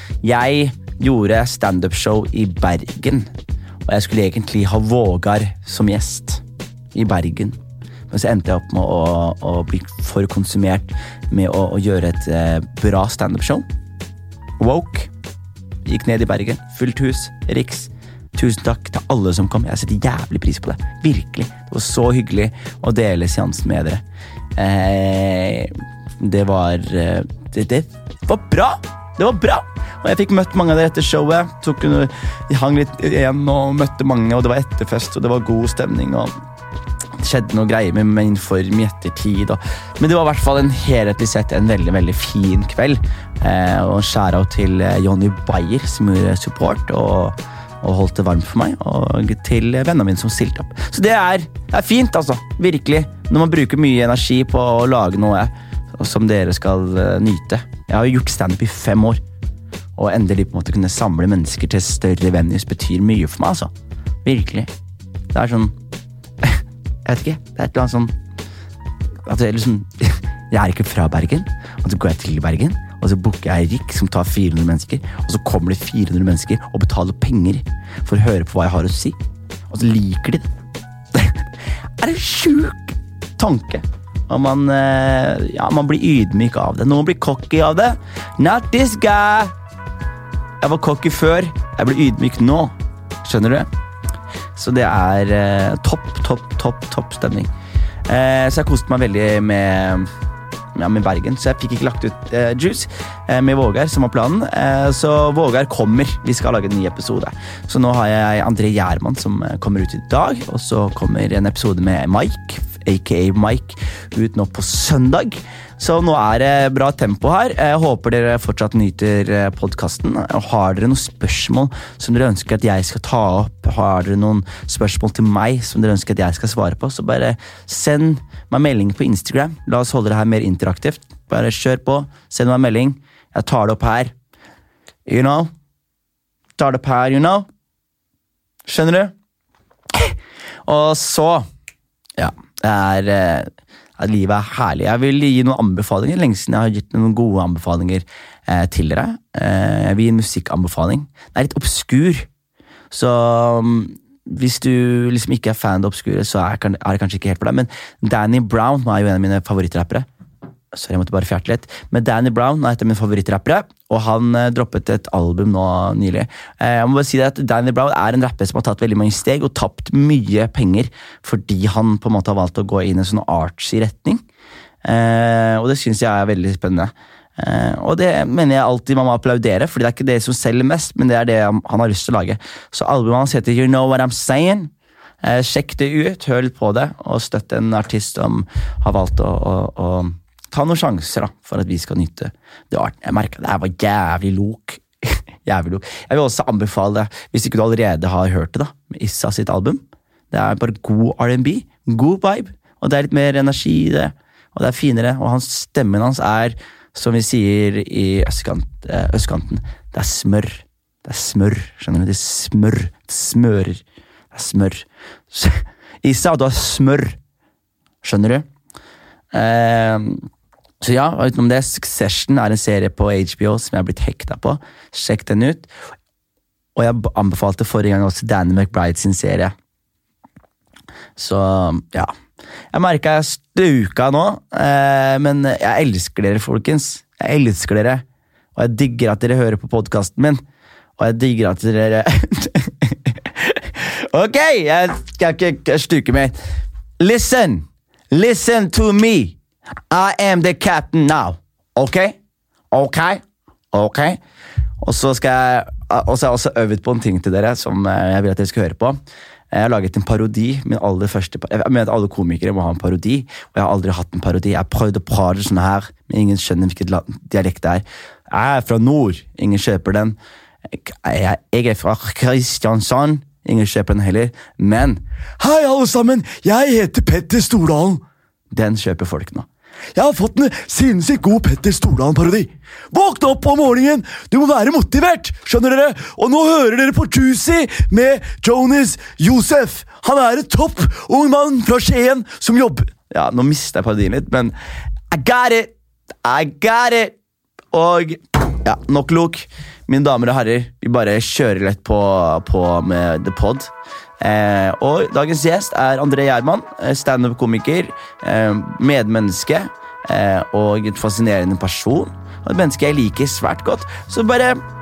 jeg gjorde standup-show i Bergen. Og jeg skulle egentlig ha Vågar som gjest i Bergen. Men så endte jeg opp med å, å bli for konsumert med å, å gjøre et eh, bra standup-show. Woke. Gikk ned i Bergen. Fullt hus. Riks. Tusen takk til alle som kom. Jeg setter jævlig pris på det. Virkelig. Det var så hyggelig å dele seansen med dere. Eh, det var eh, det, det var bra! Det var bra! Og jeg fikk møtt mange av dere etter showet. Tok, under- hang litt igjen og møtte mange, og det var etterfest, og det var god stemning. og det skjedde noe greier med min form i ettertid. Og, men det var i hvert fall en helhetlig sett en veldig veldig fin kveld. Eh, og skjæra til eh, Jonny Bayer, som gjorde support og, og holdt det varmt for meg. Og til eh, vennene mine som stilte opp. Så det er, det er fint, altså. Virkelig. Når man bruker mye energi på å lage noe som dere skal eh, nyte. Jeg har jo gjort standup i fem år. Og endelig på en måte kunne samle mennesker til større venues betyr mye for meg. altså. Virkelig. Det er sånn jeg vet ikke. Det er et eller annet sånn At jeg liksom Jeg er ikke fra Bergen, og så går jeg til Bergen, og så booker jeg Rik, som tar 400 mennesker, og så kommer det 400 mennesker og betaler penger for å høre på hva jeg har å si. Og så liker de det. Det er en sjuk tanke. Og man, eh, ja, man blir ydmyk av det. Noen blir cocky av det. Not this guy! Jeg var cocky før. Jeg blir ydmyk nå. Skjønner du? Så det er eh, topp, topp, topp, topp stemning. Eh, så jeg koste meg veldig med, ja, med Bergen, så jeg fikk ikke lagt ut eh, Juice eh, med Vågar, som var planen. Eh, så Vågar kommer. Vi skal lage en ny episode. Så nå har jeg André Gjerman som eh, kommer ut i dag, og så kommer en episode med Mike, aka Mike, ut nå på søndag. Så nå er det bra tempo her. Jeg håper dere fortsatt nyter podkasten. Har dere noen spørsmål som dere ønsker at jeg skal ta opp? Har dere noen spørsmål til meg som dere ønsker at jeg skal svare på? Så bare send meg melding på Instagram. La oss holde det her mer interaktivt. Bare kjør på. Send meg melding. Jeg tar det opp her. You know? Tar det opp her, you know? Skjønner du? Og så ja, det er eh, at Livet er herlig. Jeg vil gi noen anbefalinger. Lenge siden jeg har gitt noen gode anbefalinger eh, til dere. Eh, jeg vil gi en musikkanbefaling. Den er litt obskur. Så mm, hvis du liksom ikke er fan av obskure, så er, kan- er det kanskje ikke helt for deg. Men Danny Brown han er jo en av mine favorittrappere. Sorry, jeg måtte bare fjerte litt. Men Danny Brown er et av mine favorittrappere, og han eh, droppet et album nå nylig. Eh, jeg må bare si det at Danny Brown er en rapper som har tatt veldig mange steg og tapt mye penger fordi han på en måte har valgt å gå inn i en sånn artsy retning. Eh, og det syns jeg er veldig spennende. Eh, og det mener jeg alltid man må applaudere, Fordi det er ikke det som selger mest, men det er det han han har lyst til å lage. Så albumet hans heter You Know What I'm Saying. Eh, sjekk det ut, hør litt på det, og støtt en artist som har valgt å, å, å ta noen sjanser da, for at vi skal nyte det arten. Jeg merka det her var jævlig lok. jævlig lok. Jeg vil også anbefale, hvis ikke du allerede har hørt det, da, med Issa sitt album. Det er bare god R&B, god vibe, og det er litt mer energi i det, og det er finere, og hans, stemmen hans er, som vi sier i østkant, eh, østkanten, det er smør. Det er smør, skjønner du? Det er smør. Det smører. Det er smør. S- Isa, du har smør. Skjønner du? Ehm, så ja, og utenom det, Succession er en serie på HBO som jeg har blitt hekta på. Sjekk den ut. Og jeg b- anbefalte forrige gang også Danny McBride sin serie. Så ja. Jeg merka jeg stuka nå, eh, men jeg elsker dere, folkens. Jeg elsker dere. Og jeg digger at dere hører på podkasten min. Og jeg digger at dere Ok, jeg skal ikke stuke mer. Listen! Listen to me! I am the captain now. Ok? Ok? Ok? Og så skal jeg, og så har jeg også øvd på en ting til dere som eh, jeg vil at dere skal høre på. Jeg har laget en parodi. min aller første par- Jeg mener at Alle komikere må ha en parodi, og jeg har aldri hatt en parodi. Jeg har prøvd å prate sånn her, men ingen skjønner hvilket land- dialekt det er. Jeg er fra nord, ingen kjøper den. Jeg jeg er fra Kristiansand, ingen kjøper den heller. Men hei, alle sammen, jeg heter Petter Stordalen. Den kjøper folk nå. Jeg har fått en sinnssykt god Petter Stordalen-parodi. Våkne opp om morgenen, du må være motivert, skjønner dere? Og nå hører dere på Juicy med Jonis Josef. Han er en topp ung mann fra Skien som jobber Ja, nå mista jeg parodien litt, men I got it! I got it! Og ja, nok lok. Mine damer og herrer, vi bare kjører lett på, på med The Pod. Eh, og dagens gjest er André Gjerman, eh, standup-komiker, eh, medmenneske eh, og et fascinerende person. Og et menneske jeg liker svært godt. Så bare